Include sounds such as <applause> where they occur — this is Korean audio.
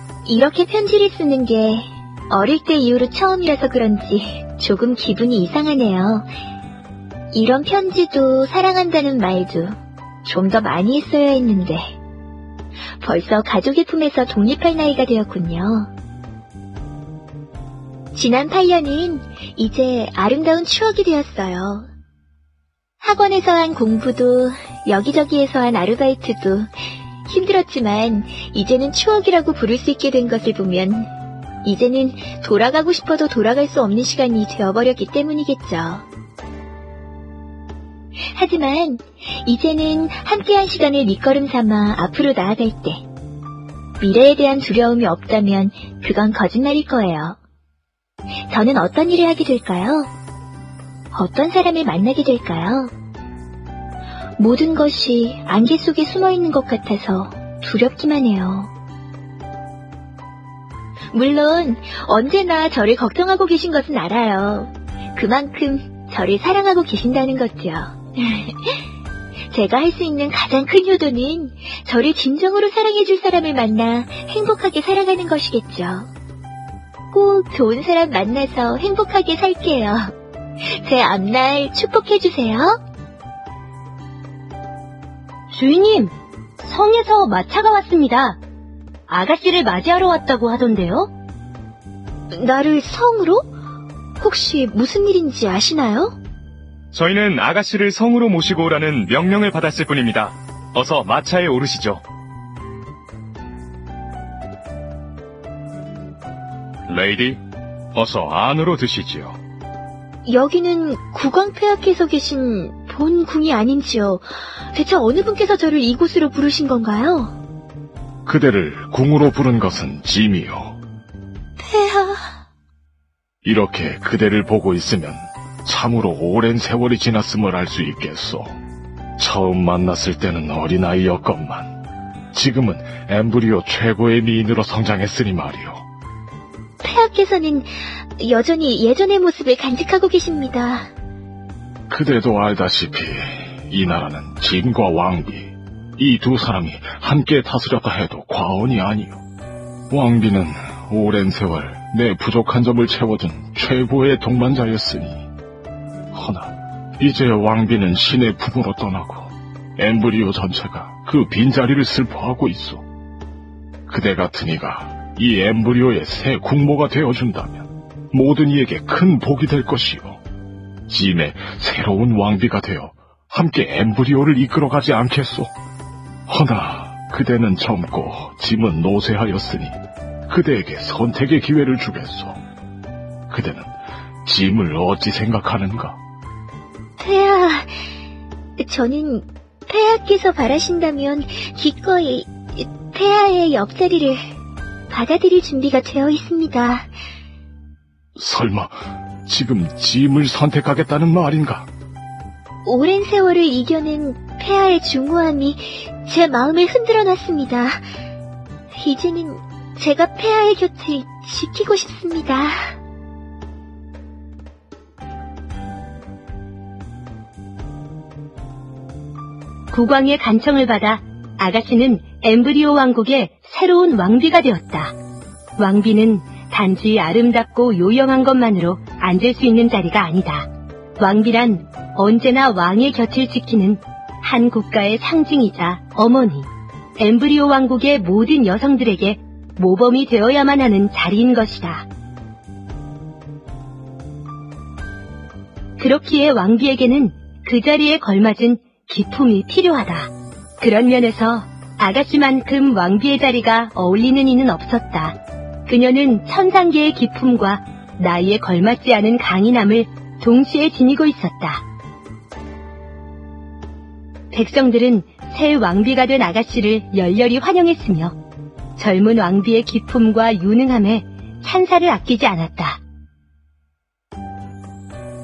이렇게 편지를 쓰는 게 어릴 때 이후로 처음이라서 그런지 조금 기분이 이상하네요. 이런 편지도 사랑한다는 말도 좀 더 많이 했어야 했는데 벌써 가족의 품에서 독립할 나이가 되었군요. 지난 8년은 이제 아름다운 추억이 되었어요. 학원에서 한 공부도 여기저기에서 한 아르바이트도 힘들었지만 이제는 추억이라고 부를 수 있게 된 것을 보면 이제는 돌아가고 싶어도 돌아갈 수 없는 시간이 되어버렸기 때문이겠죠. 하지만 이제는 함께한 시간을 밑거름 삼아 앞으로 나아갈 때 미래에 대한 두려움이 없다면 그건 거짓말일 거예요. 저는 어떤 일을 하게 될까요? 어떤 사람을 만나게 될까요? 모든 것이 안개 속에 숨어 있는 것 같아서 두렵기만 해요. 물론 언제나 저를 걱정하고 계신 것은 알아요. 그만큼 저를 사랑하고 계신다는 거죠. <laughs> 제가 할 수 있는 가장 큰 효도는 저를 진정으로 사랑해줄 사람을 만나 행복하게 살아가는 것이겠죠. 꼭 좋은 사람 만나서 행복하게 살게요. 제 앞날 축복해주세요. 주인님, 성에서 마차가 왔습니다. 아가씨를 맞이하러 왔다고 하던데요? 나를 성으로? 혹시 무슨 일인지 아시나요? 저희는 아가씨를 성으로 모시고 오라는 명령을 받았을 뿐입니다. 어서 마차에 오르시죠. 레이디, 어서 안으로 드시지요. 여기는 국왕 폐하께서 계신 본 궁이 아닌지요. 대체 어느 분께서 저를 이곳으로 부르신 건가요? 그대를 궁으로 부른 것은 짐이요. 폐하... 이렇게 그대를 보고 있으면 참으로 오랜 세월이 지났음을 알 수 있겠소. 처음 만났을 때는 어린아이였건만 지금은 엠브리오 최고의 미인으로 성장했으니 말이오. 폐하께서는 여전히 예전의 모습을 간직하고 계십니다. 그대도 알다시피 이 나라는 짐과 왕비 이 두 사람이 함께 다스렸다 해도 과언이 아니오. 왕비는 오랜 세월 내 부족한 점을 채워준 최고의 동반자였으니 허나 이제 왕비는 신의 품으로 떠나고 엠브리오 전체가 그 빈자리를 슬퍼하고 있어. 그대 같은 이가 이 엠브리오의 새 국모가 되어준다면 모든 이에게 큰 복이 될 것이오. 짐의 새로운 왕비가 되어 함께 엠브리오를 이끌어가지 않겠소. 허나 그대는 젊고 짐은 노쇠하였으니 그대에게 선택의 기회를 주겠소. 그대는 짐을 어찌 생각하는가? 폐하... 저는 폐하께서 바라신다면 기꺼이 폐하의 옆자리를 받아들일 준비가 되어 있습니다. 설마 지금 짐을 선택하겠다는 말인가? 오랜 세월을 이겨낸 폐하의 중후함이 제 마음을 흔들어 놨습니다. 이제는 제가 폐하의 곁을 지키고 싶습니다. 국왕의 간청을 받아 아가씨는 엠브리오 왕국의 새로운 왕비가 되었다. 왕비는 단지 아름답고 요영한 것만으로 앉을 수 있는 자리가 아니다. 왕비란 언제나 왕의 곁을 지키는 한 국가의 상징이자 어머니. 엠브리오 왕국의 모든 여성들에게 모범이 되어야만 하는 자리인 것이다. 그렇기에 왕비에게는 그 자리에 걸맞은 기품이 필요하다. 그런 면에서 아가씨만큼 왕비의 자리가 어울리는 이는 없었다. 그녀는 천상계의 기품과 나이에 걸맞지 않은 강인함을 동시에 지니고 있었다. 백성들은 새 왕비가 된 아가씨를 열렬히 환영했으며 젊은 왕비의 기품과 유능함에 찬사를 아끼지 않았다.